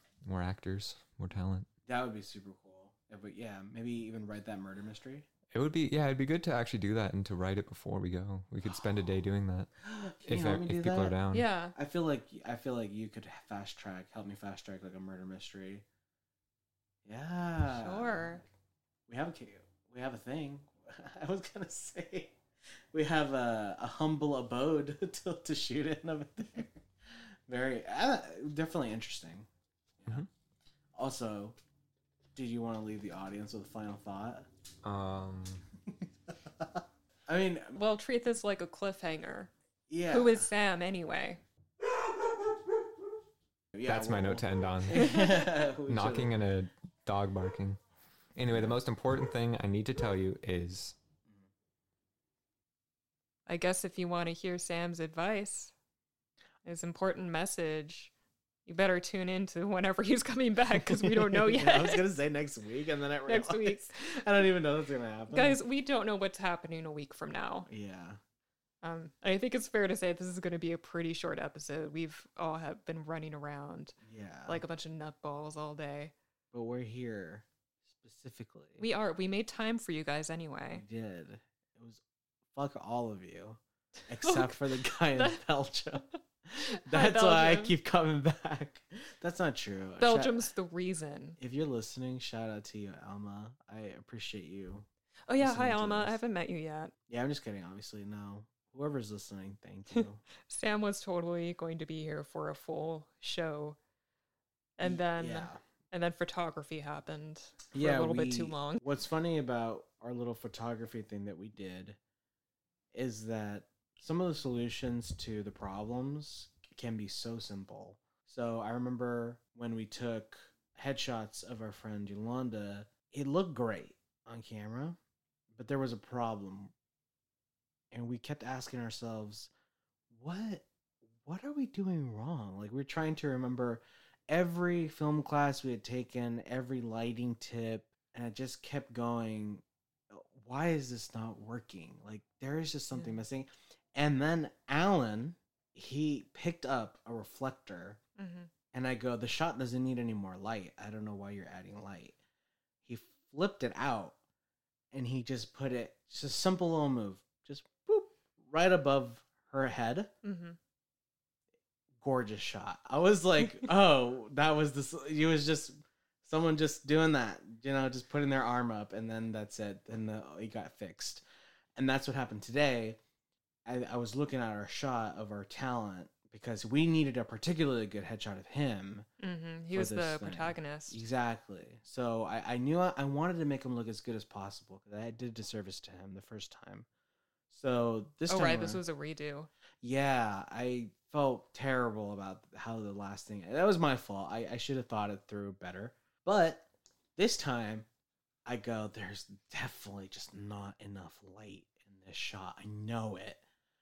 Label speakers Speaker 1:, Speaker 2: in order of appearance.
Speaker 1: more actors, more talent.
Speaker 2: That would be super cool. Yeah, But yeah, maybe even write that murder mystery.
Speaker 1: It would be yeah, it'd be good to actually do that and to write it before we go. We could spend a day doing that
Speaker 2: Can you
Speaker 1: if
Speaker 2: help
Speaker 1: ev-
Speaker 2: me
Speaker 1: if
Speaker 2: do
Speaker 1: people
Speaker 2: that?
Speaker 1: are down.
Speaker 3: Yeah.
Speaker 2: I feel like I feel like you could fast track, help me fast track like a murder mystery. Yeah,
Speaker 3: Sure.
Speaker 2: We have a ca- we have a thing. I was gonna say we have a, a humble abode to, to shoot in over there. Very uh, definitely interesting.
Speaker 1: Mhm.
Speaker 2: Also, did you want to leave the audience with a final thought?
Speaker 1: Um.
Speaker 2: I mean,
Speaker 3: Well, treat this like a cliffhanger.
Speaker 2: yeah.
Speaker 3: Who is Sam anyway?
Speaker 2: Yeah,
Speaker 1: that's my
Speaker 2: we'll-
Speaker 1: note to end on.
Speaker 2: We should-
Speaker 1: Knocking and a dog barking. Anyway, the most important thing I need to tell you is
Speaker 3: I guess if you want to hear Sam's advice, his important message, you better tune in to whenever he's coming back because we don't know
Speaker 2: Yeah,
Speaker 3: yet.
Speaker 2: I was gonna say next week, and then I
Speaker 3: Next
Speaker 2: realized-
Speaker 3: week.
Speaker 2: I don't even know what's gonna happen,
Speaker 3: Guys, we don't know what's happening a week from now.
Speaker 2: Yeah,
Speaker 3: Um, I think it's fair to say this is going to be a pretty short episode. We've all have been running around
Speaker 2: yeah.
Speaker 3: like a bunch of nutballs all day.
Speaker 2: but we're here specifically.
Speaker 3: We are. We made time for you guys
Speaker 2: We
Speaker 3: anyway.
Speaker 2: did. It was fuck all of you, except for the guy in
Speaker 3: that-
Speaker 2: Belgium.
Speaker 3: Hi,
Speaker 2: That's why I
Speaker 3: Belgium.
Speaker 2: keep coming back. That's not true. Shout-
Speaker 3: Belgium's the reason.
Speaker 2: if you're listening, shout out to you, Alma. I appreciate you.
Speaker 3: Oh yeah,
Speaker 2: listening
Speaker 3: hi
Speaker 2: to
Speaker 3: Alma.
Speaker 2: this.
Speaker 3: I haven't met you yet.
Speaker 2: Yeah, I'm just kidding. Obviously, no. Whoever's listening, thank you.
Speaker 3: Sam was totally going to be here for a full show, and then
Speaker 2: yeah.
Speaker 3: and then photography happened for
Speaker 2: yeah,
Speaker 3: a little bit too
Speaker 2: we-
Speaker 3: long.
Speaker 2: What's funny about our little photography thing that we did is that some of the solutions to the problems can be so simple. So I remember when we took headshots of our friend Yolanda, it looked great on camera, but there was a problem. And we kept asking ourselves, what what are we doing wrong? Like we're trying to remember every film class we had taken, every lighting tip, and I just kept going, "Oh, why is this not working? Like there is just something
Speaker 3: Yeah.
Speaker 2: missing. And then Alan, he picked up a reflector
Speaker 3: Mm-hmm.
Speaker 2: and I go, the shot doesn't need any more light. I don't know why you're adding light. He flipped it out and he just put it, just a simple little move, just boop, right above her head
Speaker 3: Mm-hmm.
Speaker 2: gorgeous shot. I was like, oh, that was this. It was just someone just doing that, you know, just putting their arm up, and then that's it, and the, it got fixed. And that's what happened today. I, I was looking at our shot of our talent because we needed a particularly good headshot of him.
Speaker 3: Mm-hmm. He
Speaker 2: For
Speaker 3: was
Speaker 2: this uh,
Speaker 3: the
Speaker 2: thing.
Speaker 3: protagonist.
Speaker 2: Exactly. So I, I knew I, I wanted to make him look as good as possible because I did a disservice to him the first time. So this
Speaker 3: oh
Speaker 2: time
Speaker 3: right, this
Speaker 2: around-
Speaker 3: was a redo.
Speaker 2: yeah, I felt terrible about how the last thing that was my fault. I, I should have thought it through better. But this time I go, there's definitely just not enough light in this shot. I know it.